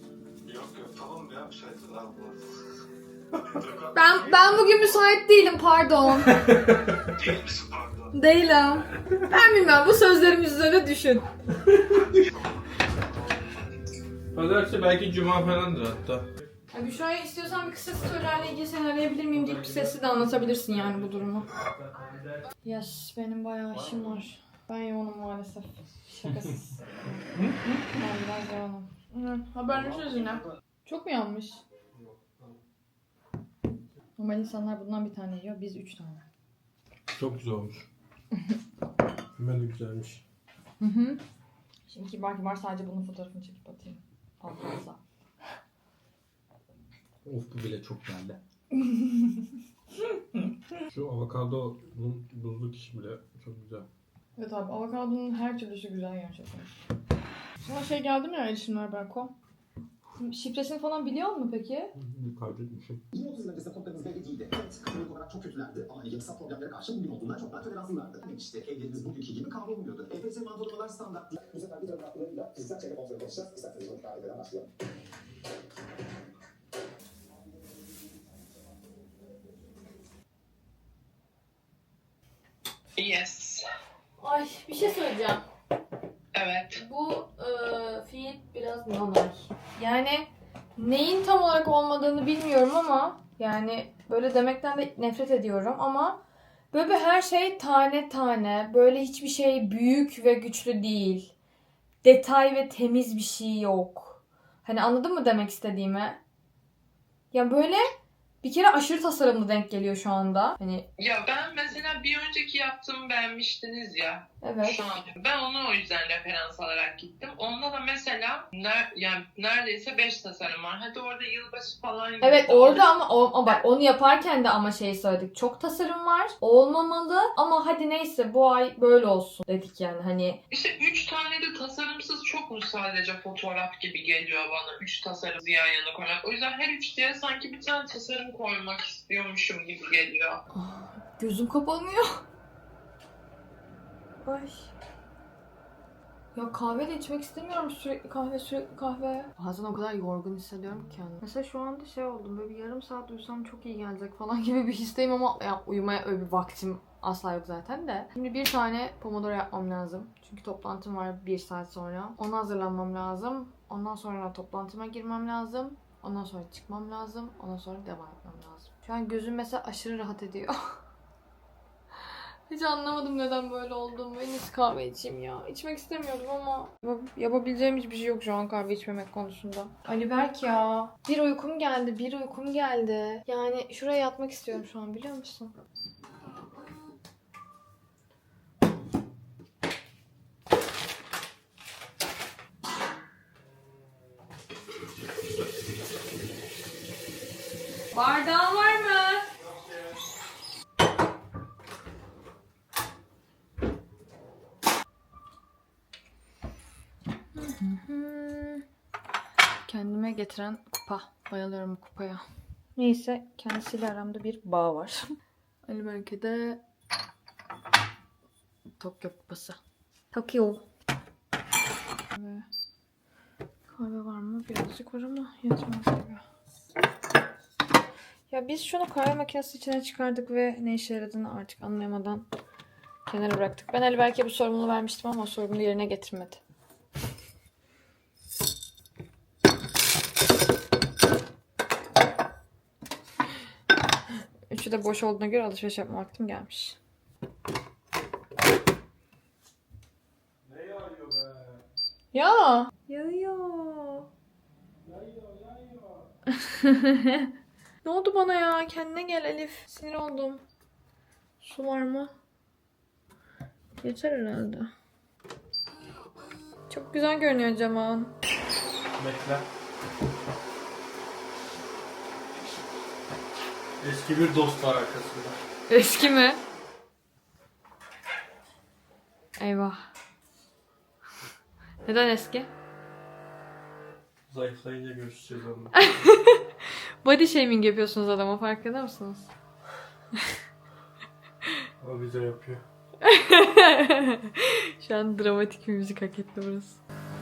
Yok yok tamam ya müsait abla. Ben ben bugün müsait değilim pardon. Değil misin pardon? Değilim. Ben bilmem bu sözlerim üzerine düşün. Pazartesi belki cuma falandır hatta. Ya Büşra'ya istiyorsan bir kısa storylerle ilgili seni arayabilir miyim deyip sesli de anlatabilirsin yani bu durumu. Yaş benim bayağı işim var. Ben yoğunum maalesef. Şakasız. ben biraz yoğunum. Hı, haberleşiriz yine. Çok mu yanmış? Normal insanlar bundan bir tane yiyor, biz üç tane. Çok güzel olmuş. Hemen de güzelmiş. Hı hı. Şimdi kibar kibar sadece bunun fotoğrafını çekip atayım. Fazla. Of bu bile çok geldi. Şu avokadonun buzlu kişi bile çok güzel. Evet abi avokadonun her türlüsü güzel gerçekten. Sana şey geldi mi ya erişimler Berko? Şifresini falan biliyor musun peki? Bir kaydetmişim. 20-30 yıl öncesinde kodlarımız belli değildi. Evet, kronik olarak çok kötülerdi ama yapısal problemlere karşı bugün olduğundan çok daha toleranslılardı. İşte evlerimiz bugünkü gibi kavrulmuyordu. EFS mantolamalar standart. Bu sefer bir dönem haklarıyla fiziksel çevre kontrolü konuşacağız. İsterseniz onu eden başlayalım. Yes. Ay bir şey söyleyeceğim. Evet. Bu e, fiil biraz nanay. Yani neyin tam olarak olmadığını bilmiyorum ama yani böyle demekten de nefret ediyorum ama böyle bir her şey tane tane. Böyle hiçbir şey büyük ve güçlü değil. Detay ve temiz bir şey yok. Hani anladın mı demek istediğimi? Ya böyle bir kere aşırı tasarımlı denk geliyor şu anda. Hani Ya ben mesela bir önceki yaptığımı beğenmiştiniz ya. evet. Şu an. Ben onu o yüzden referans alarak gittim. Onda da mesela ner, yani neredeyse 5 tasarım var. Hadi orada yılbaşı falan yok. Evet orada ama o, o bak onu yaparken de ama şey söyledik. Çok tasarım var. Olmamalı ama hadi neyse bu ay böyle olsun dedik yani hani. İşte 3 tane de tasarımsız çok mu sadece fotoğraf gibi geliyor bana. 3 tasarım yan yana koymak. O yüzden her üç diye sanki bir tane tasarım koymak istiyormuşum gibi geliyor. Gözüm kapanıyor. Ay. Ya kahve de içmek istemiyorum sürekli kahve sürekli kahve. Bazen o kadar yorgun hissediyorum ki kendimi. Mesela şu anda şey oldum böyle bir yarım saat uyusam çok iyi gelecek falan gibi bir histeyim ama ya, uyumaya öyle bir vaktim asla yok zaten de. Şimdi bir tane pomodoro yapmam lazım. Çünkü toplantım var bir saat sonra. Ona hazırlanmam lazım. Ondan sonra toplantıma girmem lazım. Ondan sonra çıkmam lazım. Ondan sonra devam etmem lazım. Şu an gözüm mesela aşırı rahat ediyor. Hiç anlamadım neden böyle olduğumu. En iyisi kahve içeyim ya. İçmek istemiyordum ama yap- yapabileceğim hiçbir şey yok şu an kahve içmemek konusunda. Ali Berk ya. Bir uykum geldi, bir uykum geldi. Yani şuraya yatmak istiyorum şu an biliyor musun? Bardağın var mı? Kendime getiren kupa. Bayılıyorum bu kupaya. Neyse kendisiyle aramda bir bağ var. Ali Berke'de Tokyo kupası. Tokyo. Kahve. Kahve var mı? Birazcık var ama yetmez gibi. Ya biz şunu kahve makinesi içine çıkardık ve ne işe yaradığını artık anlayamadan kenara bıraktık. Ben Ali Berke'ye bu sorumluluğu vermiştim ama sorumluluğu yerine getirmedi. Üçü de boş olduğuna göre alışveriş yapma vaktim gelmiş. Ne yağıyor be? Ya. Yağıyor. ne oldu bana ya? Kendine gel Elif. Sinir oldum. Su var mı? Yeter herhalde. Çok güzel görünüyor camın. Bekle. Eski bir dost var arkasında. Eski mi? Eyvah. Neden eski? Zayıflayınca görüşeceğiz onunla. Body shaming yapıyorsunuz adama farkında mısınız? o bize yapıyor. Şu an dramatik bir müzik hak etti burası.